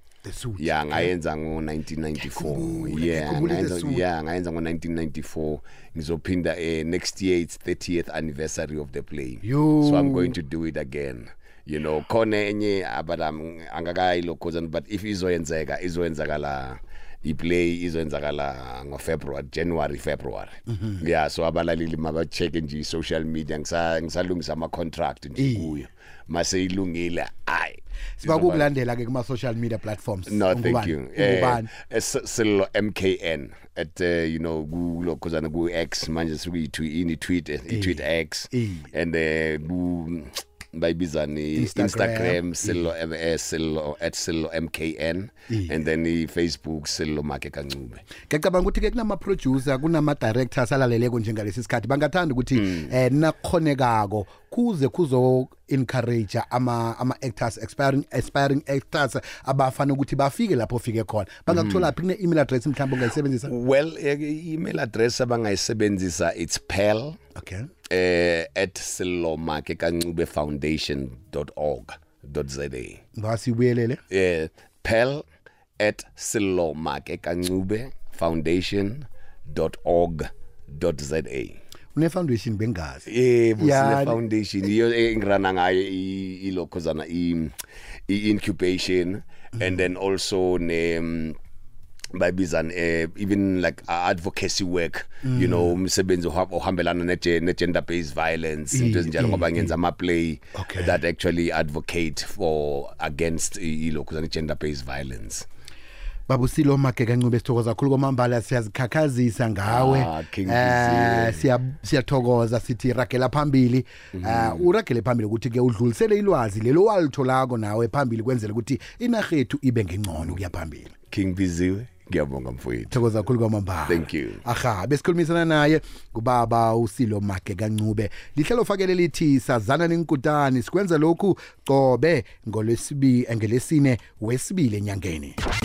The suit. Yeah. ngayenza ngo 1994 yeah ngikhumbule The ngayenza Suit. yeah ngayenza ngo 1994 ngizophinda eh, next year it's 30th anniversary of the play. Yo. so i'm going to do it again. You know khona enye abalam angakayi lokhozana but if izoyenzeka izoyenzakala iplay izoyenzakala ngofebruary january february. Mhm. yeah so abalaleli mabacheke nje i-social media ngisa- ngisalungisa ama-contract nje kuyo. Mase ilungile ayi. Siba kukulandela ke kuma social media platforms. No thank Ungubani? you. Eh Ungubani? sillo mkn at uh, you know kulokhozana ku X manje sikuyi ini tweet i tweet X and uh ku bayibizani Instagram. Instagram sillo eh, sillo at sillo mkn Eh. and then i Facebook sillo make kancube ngiyacabanga ukuthi ke kunama producer kunama directors alaleleko njengalesi sikhathi. Bangathanda ukuthi Hmm. eh nakhonekako kuze kuzo encourage ama ama actors aspiring aspiring actors abafana ukuthi bafike lapho fike khona. Bangakuthola phi kune email address mhlawumbe ongayisebenzisa? Well eh, i-email address abangayisebenzisa it's pel okay. Eh at sillomake kancube foundation.org .za ngasibuyelele eh pel at sillomake kancube foundation.org.za une foundation bengazi. Yebo Yani. sine foundation. Iyo engirana ngayo i- ilokhozana i i- incubation and then also ne mm, bayibizani eh even like uh, advocacy work mm. you know umsebenzi ohambelana ne ne gender based violence into ezinjalo ngoba ngenza ama play Okay. that actually advocate for against ilokhuzana gender based violence. Babusilo make kancube sithokoza kakhulu kwamambala siyazikhakhazisa ngawe. Ah, eh siya siyathokoza sithi ragela phambili. Um uragele phambili ukuthi ke udlulisele ilwazi lelo walitholako nawe phambili kwenzela ukuthi inarhethu ibe ngengcono kuya phambili. King biziwe ngiyabonga mfowethu. Thokoza kakhulu kwamambala. Thank you. Aha besikhulumisana naye kubaba usilo mage kancube lihlelo fakele lithi sazana nenkutani sikwenza lokhu qobe ngolwesibi ngelesine wesibili enyangeni.